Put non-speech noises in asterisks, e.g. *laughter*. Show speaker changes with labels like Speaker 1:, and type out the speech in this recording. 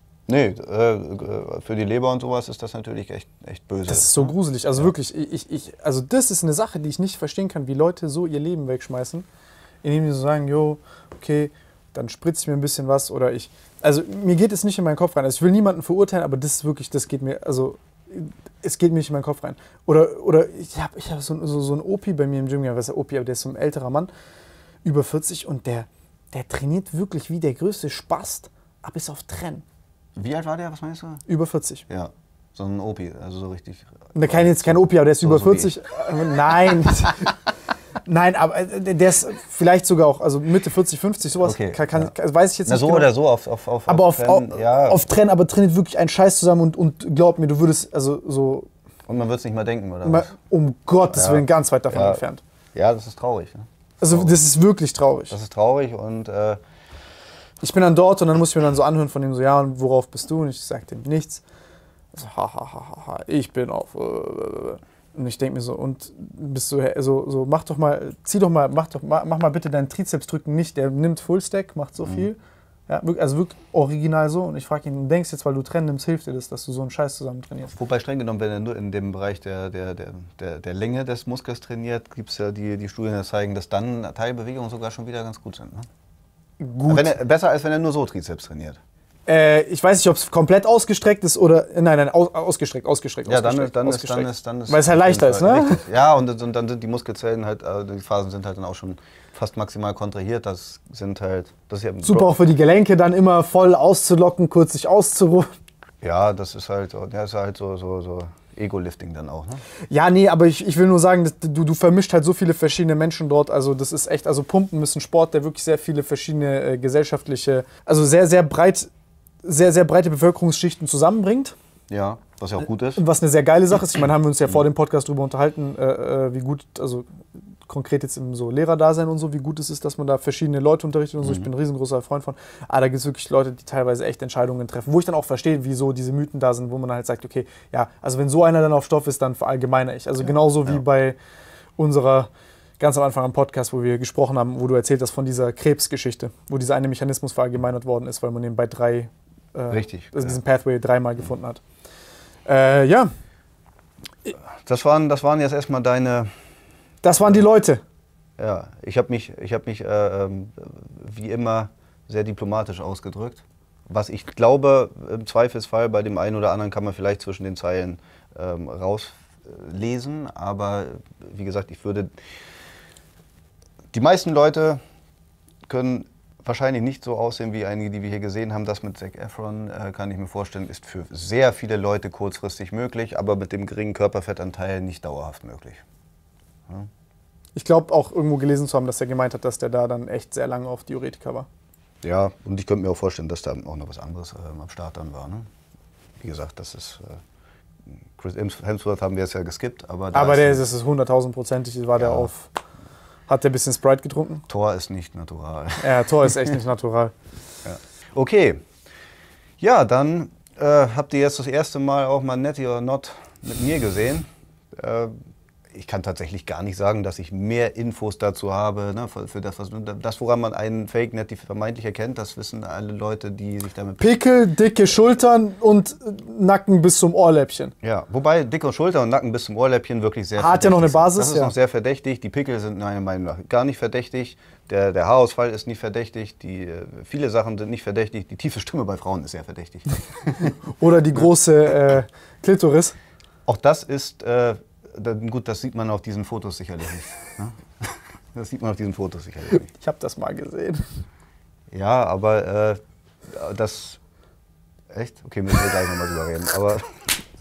Speaker 1: Nee, äh, für die Leber und sowas ist das natürlich echt, echt böse.
Speaker 2: Das ist so gruselig. Also ja. wirklich, ich, ich, also das ist eine Sache, die ich nicht verstehen kann, wie Leute so ihr Leben wegschmeißen, indem sie so sagen, jo, okay, dann spritze ich mir ein bisschen was oder ich. Also mir geht es nicht in meinen Kopf rein. Also ich will niemanden verurteilen, aber das ist wirklich, das geht mir, also es geht mir nicht in meinen Kopf rein. Oder, oder ich habe ich hab so, so, so einen Opi bei mir im Gym, ja, was ist der Opi, aber der ist so ein älterer Mann, über 40 und der, der trainiert wirklich wie der größte Spast, aber bis auf Trenn.
Speaker 1: Wie alt war der, was meinst du?
Speaker 2: Über 40.
Speaker 1: Ja, so ein Opi, also so richtig.
Speaker 2: Der kann jetzt kein Opi, aber der ist so, über 40. Nein. *laughs* Nein, aber äh, der ist vielleicht sogar auch, also Mitte 40, 50, sowas. Okay, kann, kann, ja. weiß ich jetzt
Speaker 1: Na,
Speaker 2: nicht.
Speaker 1: so
Speaker 2: genau.
Speaker 1: oder so auf, auf, auf
Speaker 2: Aber auf, Trenn, auf, ja. auf Trenn, aber trainiert wirklich einen Scheiß zusammen und, und glaub mir, du würdest, also so.
Speaker 1: Und man wird es nicht mal denken, oder? Mal,
Speaker 2: um Gottes ja. Willen, ganz weit davon entfernt.
Speaker 1: Ja, das ist traurig. Ne?
Speaker 2: Also, traurig. das ist wirklich traurig.
Speaker 1: Das ist traurig und. Äh,
Speaker 2: ich bin dann dort und dann muss ich mir dann so anhören von dem so, ja, und worauf bist du? Und ich sagte ihm nichts. Also, ha, ha, ha, ha, ich bin auf. Äh. Und ich denke mir so, und bist du so, so, mach doch mal, zieh doch mal, mach doch, mach, mal bitte deinen Trizeps drücken nicht. Der nimmt Fullstack, macht so mhm. viel. Ja, also wirklich original so. Und ich frage ihn, denkst jetzt, weil du trennen nimmst, hilft dir das, dass du so einen Scheiß zusammen trainierst?
Speaker 1: Wobei streng genommen, wenn er nur in dem Bereich der, der, der, der, der Länge des Muskels trainiert, gibt es ja die, die Studien, die zeigen, dass dann Teilbewegungen sogar schon wieder ganz gut sind. Ne? Gut. Er, besser als wenn er nur so Trizeps trainiert.
Speaker 2: Äh, ich weiß nicht, ob es komplett ausgestreckt ist oder. Nein, nein, aus, ausgestreckt, ausgestreckt.
Speaker 1: Ja, dann, dann, ist, dann, ist, dann ist.
Speaker 2: Weil es halt leichter ist, ne? Richtig.
Speaker 1: Ja, *laughs* und, und, dann sind die Muskelzellen halt, also die Phasen sind halt dann auch schon fast maximal kontrahiert. Das sind halt. Das
Speaker 2: ist ja Super auch für die Gelenke, dann immer voll auszulocken, kurz sich auszuruhen.
Speaker 1: Ja, das ist halt, ja, ist halt so, so, so Ego-Lifting dann auch, ne?
Speaker 2: Ja, nee, aber ich, ich will nur sagen, du, du vermischt halt so viele verschiedene Menschen dort. Also das ist echt, also Pumpen ist ein Sport, der wirklich sehr viele verschiedene äh, gesellschaftliche, also sehr, sehr breit sehr, sehr breite Bevölkerungsschichten zusammenbringt.
Speaker 1: Ja. Was ja auch gut ist.
Speaker 2: Was eine sehr geile Sache ist. Ich *clears throat* meine, haben wir uns ja vor dem Podcast darüber unterhalten, äh, äh, wie gut, also konkret jetzt im so Lehrerdasein und so, wie gut es ist, dass man da verschiedene Leute unterrichtet und so. Ich bin ein riesengroßer Freund von. Aber da gibt es wirklich Leute, die teilweise echt Entscheidungen treffen, wo ich dann auch verstehe, wieso diese Mythen da sind, wo man halt sagt, okay, ja, also wenn so einer dann auf Stoff ist, dann verallgemeiner ich. Also genauso wie
Speaker 1: ja.
Speaker 2: bei unserer ganz am Anfang am Podcast, wo wir gesprochen haben, wo du erzählt hast von dieser Krebsgeschichte, wo dieser eine Mechanismus verallgemeinert worden ist, weil man den bei drei, äh,
Speaker 1: Richtig,
Speaker 2: also
Speaker 1: ja.
Speaker 2: diesen Pathway dreimal gefunden hat. Äh, ja,
Speaker 1: Das waren, das waren jetzt erstmal deine.
Speaker 2: das waren die Leute.
Speaker 1: Ja, ich habe mich, ich hab mich äh, ähm, wie immer sehr diplomatisch ausgedrückt. Was ich glaube, im Zweifelsfall bei dem einen oder anderen kann man vielleicht zwischen den Zeilen ähm, rauslesen. Aber wie gesagt, ich würde. Die meisten Leute können wahrscheinlich nicht so aussehen wie einige, die wir hier gesehen haben. Das mit Zac Efron, äh, kann ich mir vorstellen, ist für sehr viele Leute kurzfristig möglich, aber mit dem geringen Körperfettanteil nicht dauerhaft möglich.
Speaker 2: Ich glaube auch irgendwo gelesen zu haben, dass er gemeint hat, dass der da dann echt sehr lange auf Diuretika war.
Speaker 1: Ja, und ich könnte mir auch vorstellen, dass da auch noch was anderes ähm, am Start dann war. Ne? Wie gesagt, das ist. Äh, Chris Hemsworth haben wir jetzt ja geskippt, aber,
Speaker 2: Aber der
Speaker 1: ist,
Speaker 2: es ist hunderttausendprozentig, war der
Speaker 1: Ja.
Speaker 2: auf. Hat der ein bisschen Sprite getrunken?
Speaker 1: Tor ist nicht natural. *laughs*
Speaker 2: Ja, Tor ist echt *laughs* nicht natural.
Speaker 1: Okay. Ja, dann äh, habt ihr jetzt das erste Mal auch mal Netty or Not mit mir gesehen. Äh, ich kann tatsächlich gar nicht sagen, dass ich mehr Infos dazu habe. Ne, für, für das, was, das, woran man einen Fake Netty vermeintlich erkennt, das wissen alle Leute, die sich damit
Speaker 2: Pickel, dicke Schultern und Nacken bis zum Ohrläppchen.
Speaker 1: Ja, wobei dicke Schulter und Nacken bis zum Ohrläppchen wirklich sehr
Speaker 2: Hat ja noch eine
Speaker 1: verdächtig sind.
Speaker 2: Basis,
Speaker 1: Das ist
Speaker 2: ja.
Speaker 1: noch sehr verdächtig. Die Pickel sind meiner Meinung nach gar nicht verdächtig. Der, der Haarausfall ist nicht verdächtig. Die, äh, viele Sachen sind nicht verdächtig. Die tiefe Stimme bei Frauen ist sehr verdächtig. *laughs*
Speaker 2: Oder die große äh, Klitoris.
Speaker 1: Auch das ist, äh, gut, das sieht man auf diesen Fotos sicherlich nicht. Ne? *laughs* Das sieht man auf diesen Fotos sicherlich nicht.
Speaker 2: Ich habe das mal gesehen.
Speaker 1: Ja, aber äh, das. Echt? Okay, müssen wir gleich nochmal drüber reden. Aber,